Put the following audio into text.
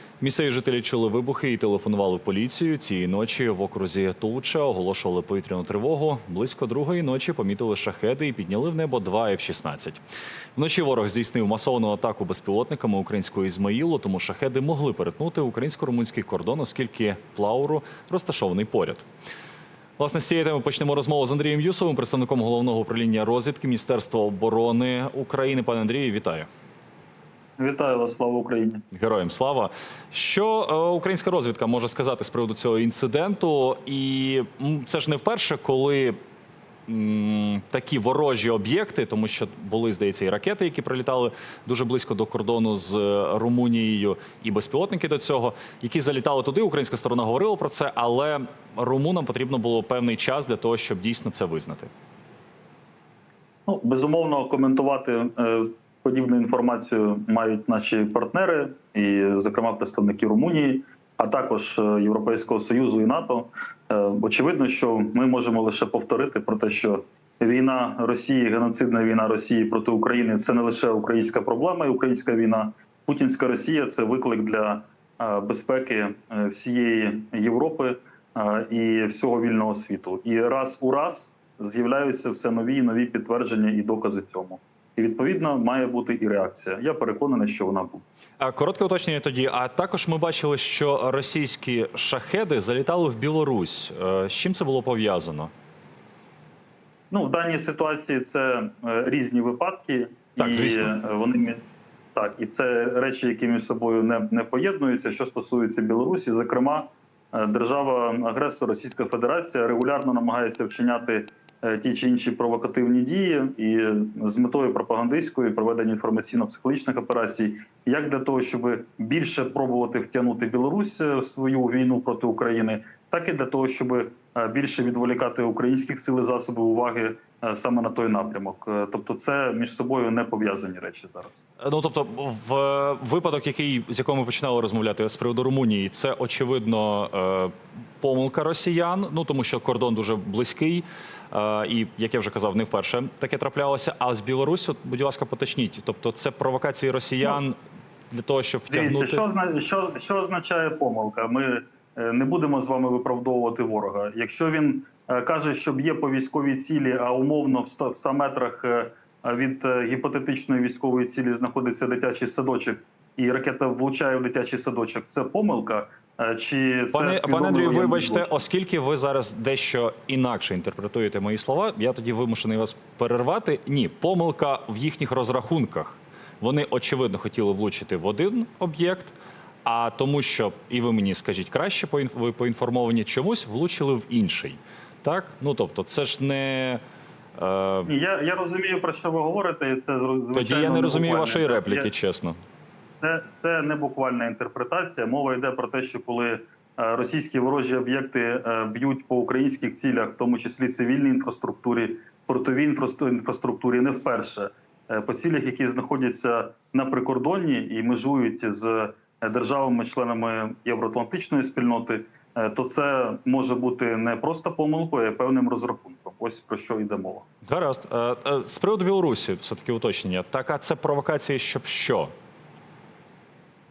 Місцеві жителі чули вибухи і телефонували в поліцію. Цієї ночі в окрузі Тулча оголошували повітряну тривогу. Близько другої ночі помітили шахеди і підняли в небо два F-16. Вночі ворог здійснив масовану атаку безпілотниками українського Ізмаїлу, тому шахеди могли перетнути українсько-румунський кордон, оскільки Плауру розташований поряд. Власне, з цієї теми почнемо розмову з Андрієм Юсовим, представником головного управління розвідки Міністерства оборони України. Пане Андрію, вітаю. Вітаю вас, слава Україні. Героям слава. Що е, українська розвідка може сказати з приводу цього інциденту? І це ж не вперше, коли м, такі ворожі об'єкти, тому що були, здається, і ракети, які прилітали дуже близько до кордону з е, Румунією, і безпілотники до цього, які залітали туди. Українська сторона говорила про це, але румунам потрібно було певний час для того, щоб дійсно це визнати. Ну, безумовно, коментувати е, подібну інформацію мають наші партнери, і, зокрема, представники Румунії, а також е, Європейського союзу і НАТО. Е, очевидно, що ми можемо лише повторити про те, що війна Росії, геноцидна війна Росії проти України це не лише українська проблема, і українська війна. Путінська Росія це виклик для е, безпеки всієї Європи і всього вільного світу. І раз у раз з'являються все нові і нові підтвердження і докази цьому. І відповідно має бути і реакція. Я переконаний, що вона буде. Коротке уточнення тоді. А також ми бачили, що російські шахеди залітали в Білорусь. Е, З чим це було пов'язано? Ну в даній ситуації це е, різні випадки, Так, і звісно. е, вони так, і це речі, які між собою не, не поєднуються. Що стосується Білорусі, зокрема, е, держава-агресор Російська Федерація регулярно намагається вчиняти ті чи інші провокативні дії, і з метою пропагандистської проведення інформаційно-психологічних операцій, як для того, щоб більше пробувати втягнути Білорусь е, в свою війну проти України, так і для того, щоб е, більше відволікати українських сил і засобів уваги е, саме на той напрямок. Е, Тобто, це між собою не пов'язані речі зараз. Ну тобто, в випадок, який з якого ми починали розмовляти з приводу Румунії, це очевидно е, помилка росіян. Ну тому що кордон дуже близький, е, і як я вже казав, не вперше таке траплялося. А з Білоруссю, будь ласка, поточніть. Тобто, це провокації росіян для того, щоб втягнути. що, що, що означає помилка? Ми е, не будемо з вами виправдовувати ворога. Якщо він е, каже, що б'є по військовій цілі, а умовно в 100, в 100 метрах від гіпотетичної військової цілі знаходиться дитячий садочок, і ракета влучає в дитячий садочок, це помилка. Е, Чи це Пане, пане Андрію, вибачте, оскільки ви зараз дещо інакше інтерпретуєте мої слова, я тоді вимушений вас перервати. Ні, помилка в їхніх розрахунках. Вони очевидно хотіли влучити в один об'єкт, а тому, що і ви мені скажіть краще, ви поінформовані, чомусь влучили в інший. Так, ну тобто, це ж не. Е, я, я розумію про що ви говорите, і це зро- тоді я не розумію вашої репліки, Я- чесно. Це, це не буквальна інтерпретація. Мова йде про те, що коли е, російські ворожі об'єкти е, б'ють по українських цілях, в тому числі цивільній інфраструктурі, портовій інфраструктурі, не вперше е, по цілях, які знаходяться на прикордонні і межують з державами-членами Євроатлантичної спільноти, то це може бути не просто помилкою, а певним розрахунком. Ось про що йде мова. Гаразд. З приводу Білорусі, все таки уточнення. Так, а це провокації, щоб що?